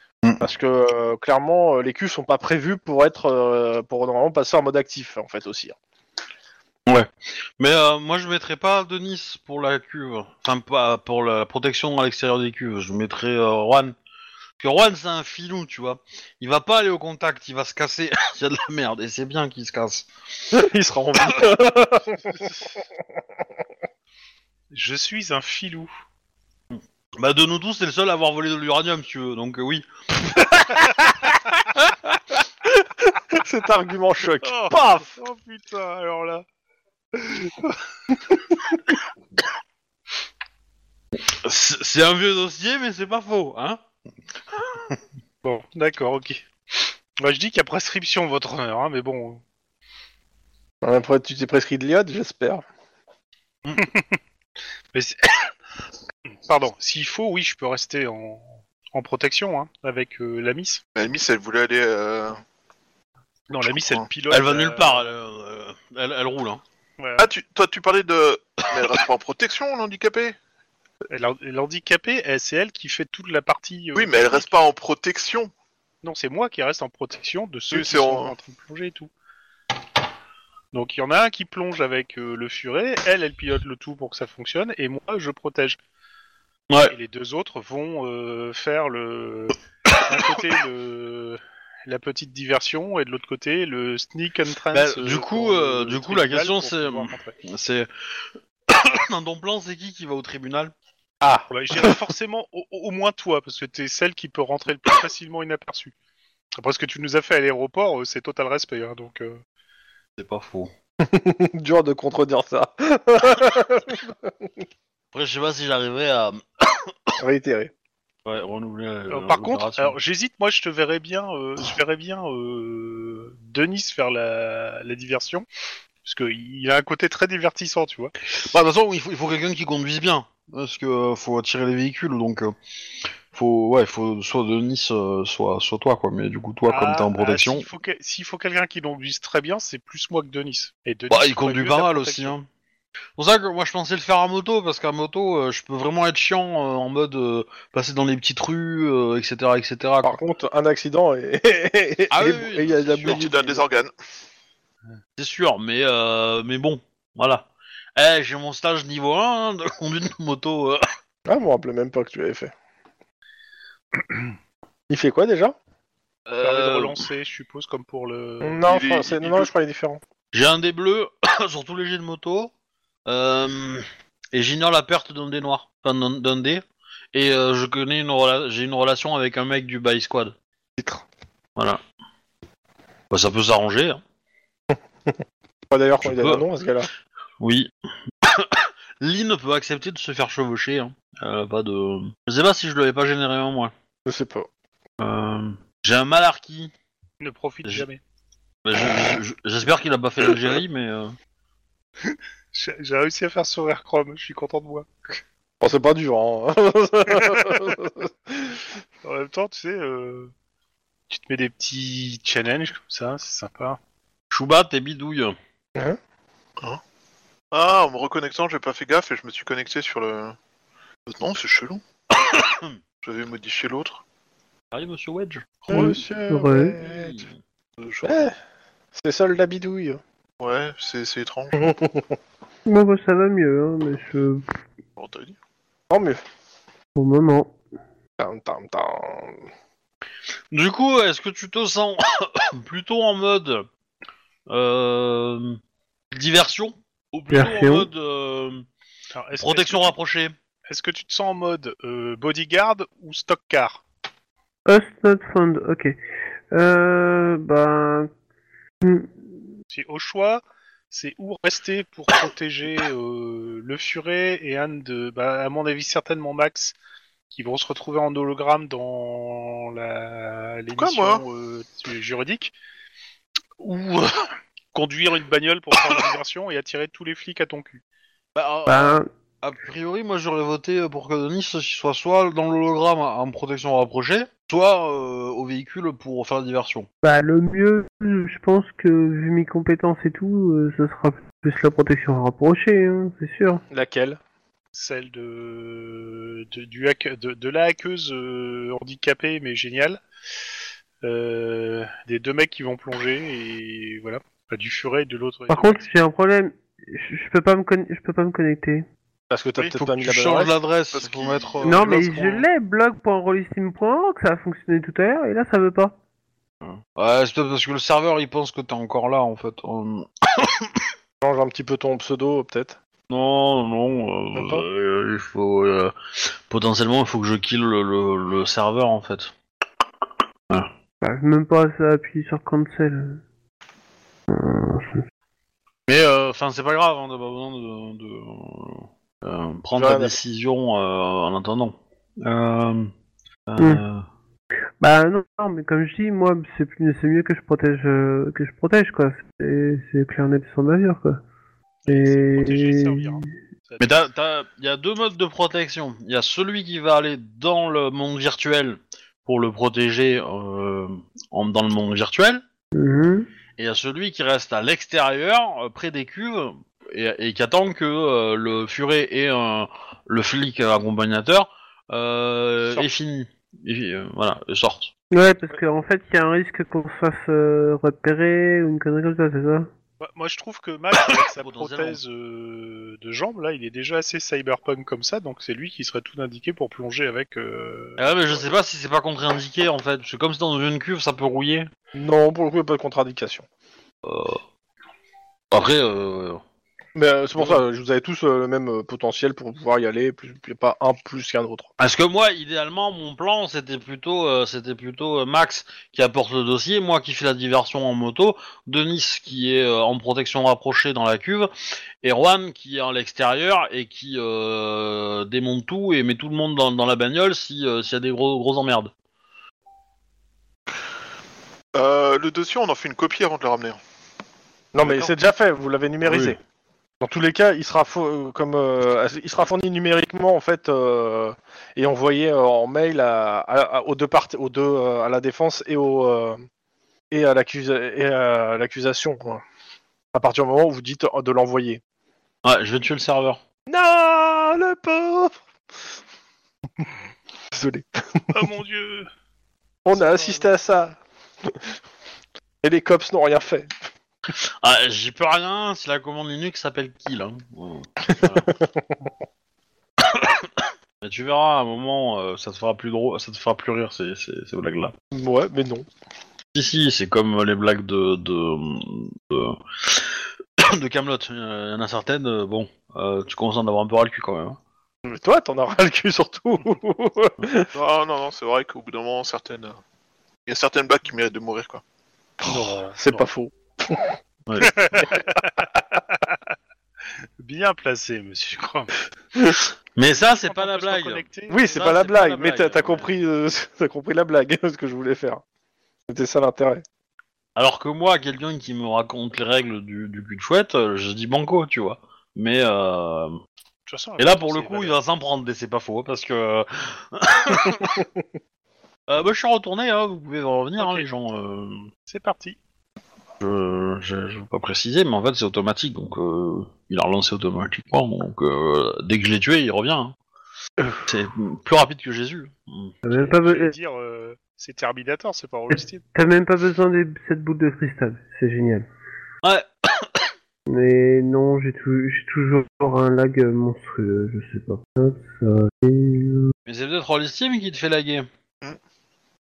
Mm. Parce que euh, clairement, euh, les cuves sont pas prévues pour être euh, pour normalement passer en mode actif en fait aussi. hein. Mais euh, moi, je mettrais pas Denis pour la cuve. Enfin, pas pour la protection à l'extérieur des cuves. Je mettrais euh, Juan. Parce que Juan, c'est un filou, tu vois. Il va pas aller au contact, il va se casser. il y a de la merde, et c'est bien qu'il se casse. Il sera en vie. Je suis un filou. Bah, de nous tous, c'est le seul à avoir volé de l'uranium, si tu veux. Donc, euh, oui. Cet argument choc. Oh, Paf oh, putain, alors là. C'est c'est un vieux dossier, mais c'est pas faux, hein. Bon, d'accord, ok. Bah, je dis qu'il y a prescription, votre honneur, hein, mais bon. Ouais, après, Ah, tu t'es prescrit de l'iode, j'espère. Mais c'est- Pardon, s'il faut, oui, je peux rester en, en protection hein, avec euh, la Miss. La Miss, elle voulait aller. euh, Non, la Miss, comprends. elle pilote. elle va euh, nulle part, elle, euh, elle- elle roule, hein. voilà. Ah, tu, toi, tu parlais de. Mais elle reste pas en protection, l'handicapée Elle- L'handicapée, elle- c'est elle qui fait toute la partie. euh, Oui, mais elle reste pas en protection. Non, c'est moi qui reste en protection de ceux Oui, qui c'est sont en- en... train de plonger et tout. Donc il y en a un qui plonge avec euh, le furet, elle, elle pilote le tout pour que ça fonctionne, et moi, je protège. Ouais. Et les deux autres vont euh, faire le... d'un côté le... la petite diversion, et de l'autre côté le sneak entrance. Bah, du coup, euh, du coup, la question, c'est- hum, c'est... C'est. Dans ton plan, c'est qui qui va au tribunal forcément au, au moins toi, parce que t'es celle qui peut rentrer le plus facilement inaperçue. Après ce que tu nous as fait à l'aéroport, euh, c'est total respect, hein, donc... euh, C'est pas faux. Dur de contredire ça. Après, je sais pas si j'arriverai à. Réitéré. Ouais, renouveler. euh, Euh, par contre, l'opération. alors j'hésite, moi je te verrais bien, euh, je verrais bien euh, Denis faire la, la diversion, parce qu'il a un côté très divertissant, tu vois. Bah, de toute façon, il faut, il faut quelqu'un qui conduise bien. Parce que euh, faut attirer les véhicules, donc euh, faut ouais, faut soit Denis, euh, soit soit toi quoi. Mais du coup toi, comme Ah, t'es en ah, protection, S'il faut, que- s'il faut quelqu'un qui conduise très bien, c'est plus moi que Denis. Et Denis bah ferait il conduit mieux pas la mal aussi. protection. Hein. C'est pour ça que moi je pensais le faire à moto parce qu'à moto euh, je peux vraiment être chiant euh, en mode euh, passer dans les petites rues, euh, etc., etc. quoi. Par contre, un accident et et- Ah et- oui, oui, et il y a de la c'est bouillie. Sortie d'un des organes. C'est sûr, mais euh, mais bon, voilà. Eh, j'ai mon stage niveau 1 hein, de conduite de moto. euh. Ah, je me rappelais même pas que tu l'avais fait. Il fait quoi déjà Permet de Euh, relancer, je suppose, comme pour le. Mm. Non, il est- je crois- c'est- il- non, il- je crois qu'il est différent. J'ai un dé bleu sur tous les jets de moto. euh, et j'ignore la perte d'un dé noir. Enfin, d'un- d'un dé. Et euh, je connais une rela- j'ai une relation avec un mec du Buy Squad. Titre. Voilà. Bah, ça peut s'arranger. hein. Pas d'ailleurs quand Tu il a le peux. nom à ce gars-là. Oui. Lynn peut accepter de se faire chevaucher. hein. Elle a pas de. Je sais pas si je l'avais pas généré en moi. Je sais pas. Euh, J'ai un malarky. Ne profite Je- jamais. Bah, je- je- J'espère qu'il a pas fait l'Algérie, mais. euh, J'ai j'ai réussi à faire sourire Chrome, je suis content de moi. Bon, c'est pas dur, hein. En même temps, tu sais, euh, tu te mets des petits challenges comme ça, c'est sympa. Chouba, t'es bidouille. Ah, en me reconnectant, j'ai pas fait gaffe et je me suis connecté sur le. Non, c'est chelou. J'avais modifié l'autre. Allez, monsieur Wedge. Monsieur Ouais. Red. Euh, je- Eh, C'est seul la bidouille. Ouais, c'est c'est étrange. Bon, bah, ça va mieux, hein, mais je... Bon, t'as dit. Tant mieux. Pour le moment. Tam, tam, tam. Du coup, est-ce que tu te sens plutôt en mode euh, diversion ou plutôt Diversion. en mode euh, Alors, est-ce- protection est-ce que, rapprochée est-ce que tu te sens en mode euh, bodyguard ou stock car Us not found, ok. Euh, bah... hmm, Si au choix, c'est ou rester pour protéger euh, le furet et Anne de, bah, à mon avis certainement Max, qui vont se retrouver en hologramme dans la Pourquoi moi l'émission euh, juridique, ou euh, conduire une bagnole pour faire une diversion et attirer tous les flics à ton cul. Bah, A priori, moi j'aurais voté euh, pour que Denis soit soit dans l'hologramme en protection rapprochée, soit euh, au véhicule pour faire diversion. bah, le mieux, je pense que, vu mes compétences et tout, euh, ce sera plus la protection rapprochée, hein, c'est sûr. Laquelle celle de, de, du hack- de, de la hackeuse euh, handicapée mais géniale, Euh, des deux mecs qui vont plonger et voilà, Enfin, du furet et de l'autre. Par contre, j'ai un problème, je je peux pas me conne- je peux pas me connecter. Parce que t'as Oui, peut-être Faut pas que mis tu la bonne changes adresse. l'adresse parce pour qu'il- mettre. euh, non, mais l'autre Oh, je en- l'ai, blog.rollistim.org, ça a fonctionné tout à l'heure, et là, ça veut pas. Ouais, c'est peut-être parce que le serveur il pense que t'es encore là en fait. Euh, Change un petit peu ton pseudo, peut-être. Non, non, Même euh, pas euh, il faut. euh, potentiellement, il faut que je kill le, le- le serveur en fait. Bah, même pas, ça appuie sur cancel. Euh, Mais, euh, enfin, c'est pas grave, hein, on n'a pas besoin de, de, euh, prendre Ouais, la mais- décision euh, en attendant. Euh, euh, Bah non, non, mais comme je dis, moi, c'est plus, c'est mieux que je protège, euh, que je protège quoi. C'est c'est clair, net, sans bavure quoi. Et protéger et servir, hein. Mais t'as- t'as- il y a deux modes de protection. Il y a celui qui va aller dans le monde virtuel pour le protéger euh, en- dans le monde virtuel. Mhm. Et il y a celui qui reste à l'extérieur, euh, près des cuves, et, et qui attend que euh, le furet et euh, le flic accompagnateur euh, Sortent. aient fini. Et, euh, voilà, sortent. Ouais, parce qu'en fait, il y a un risque qu'on se fasse euh, repérer ou une connerie comme ça, c'est ça Moi- Moi je trouve que Max, avec sa Potentiellement. prothèse euh, de jambe, là, il est déjà assez cyberpunk comme ça, donc c'est lui qui serait tout indiqué pour plonger avec. euh, Ah ouais, mais je sais pas si c'est pas contre-indiqué en fait, parce que comme c'est dans une cuve, ça peut rouiller. Non, pour le coup, il y a pas de contradiction. Après, euh, Mais euh, c'est pour ça, je vous avais tous euh, le même euh, potentiel pour pouvoir y aller, plus, plus- pas un plus qu'un autre. Parce que moi, idéalement, mon plan, c'était plutôt, euh, c'était plutôt euh, Max qui apporte le dossier, moi qui fais la diversion en moto, Denis qui est euh, en protection rapprochée dans la cuve, et Juan qui est à l'extérieur et qui euh, démonte tout et met tout le monde dans, dans la bagnole si, euh, s'il y a des gros, gros emmerdes. Euh, le dossier, on en fait une copie avant de le ramener. Non, mais D'accord. c'est déjà fait, vous l'avez numérisé. Dans tous les cas, il sera, fo- euh, comme, euh, il sera fourni numériquement en fait euh, et envoyé euh, en mail à, à- à- aux deux parties, aux deux, euh, à la défense et au euh, et à l'accusa- et à l'accusation. quoi. à partir du moment où vous dites euh, de l'envoyer. Ouais, je vais tuer le serveur. Non, le pauvre. Désolé. Oh mon dieu On a assisté à ça. Et les cops n'ont rien fait. Ah, j'y peux rien si la commande Linux s'appelle kill. Hein. Ouais. Mais tu verras, à un moment, euh, ça te fera plus drôle, ça te fera plus rire ces, ces, ces blagues-là. Ouais, mais non. Si, si, c'est comme les blagues de de de, de Camelot. Il y en a certaines, euh, bon, euh, tu commences à en avoir un peu ras le cul quand même. hein. Mais toi, t'en as ras le cul surtout. Ah, Non, non, non, c'est vrai qu'au bout d'un moment, certaines. euh, Il y a certaines blagues qui méritent de mourir, quoi. C'est pas faux. Bien placé, monsieur Chrome. Mais ça, c'est pas la On peut se blague. reconnecter Oui, c'est Ça, pas la c'est pas blague, la mais t'as blague, t'as ouais. compris, euh, t'as compris la blague, ce que je voulais faire. C'était ça l'intérêt. Alors que moi, quelqu'un qui me raconte les règles du, du cul de chouette, euh, je dis banco, tu vois. Mais euh, De toute façon, Et là, pour le c'est coup, il valable. va s'en prendre, mais c'est pas faux, parce que... Euh, bah, je suis retourné, hein, vous pouvez en revenir, hein, Ok. les gens. euh, C'est parti. je, je, je veux pas préciser, mais en fait, c'est automatique, donc euh, il a relancé automatiquement, donc euh, dès que je l'ai tué, il revient. hein. C'est plus rapide que Jésus. T'as même, pas Je be- vais dire, euh, c'est Terminator, c'est pas Rollersteam. t'as même pas besoin de cette boule de cristal, c'est génial. Ouais. Mais non, j'ai tou- j'ai toujours un lag monstrueux, je sais pas. Hop, ça, et, euh, Mais c'est peut-être Rollistim qui te fait laguer. Hmm.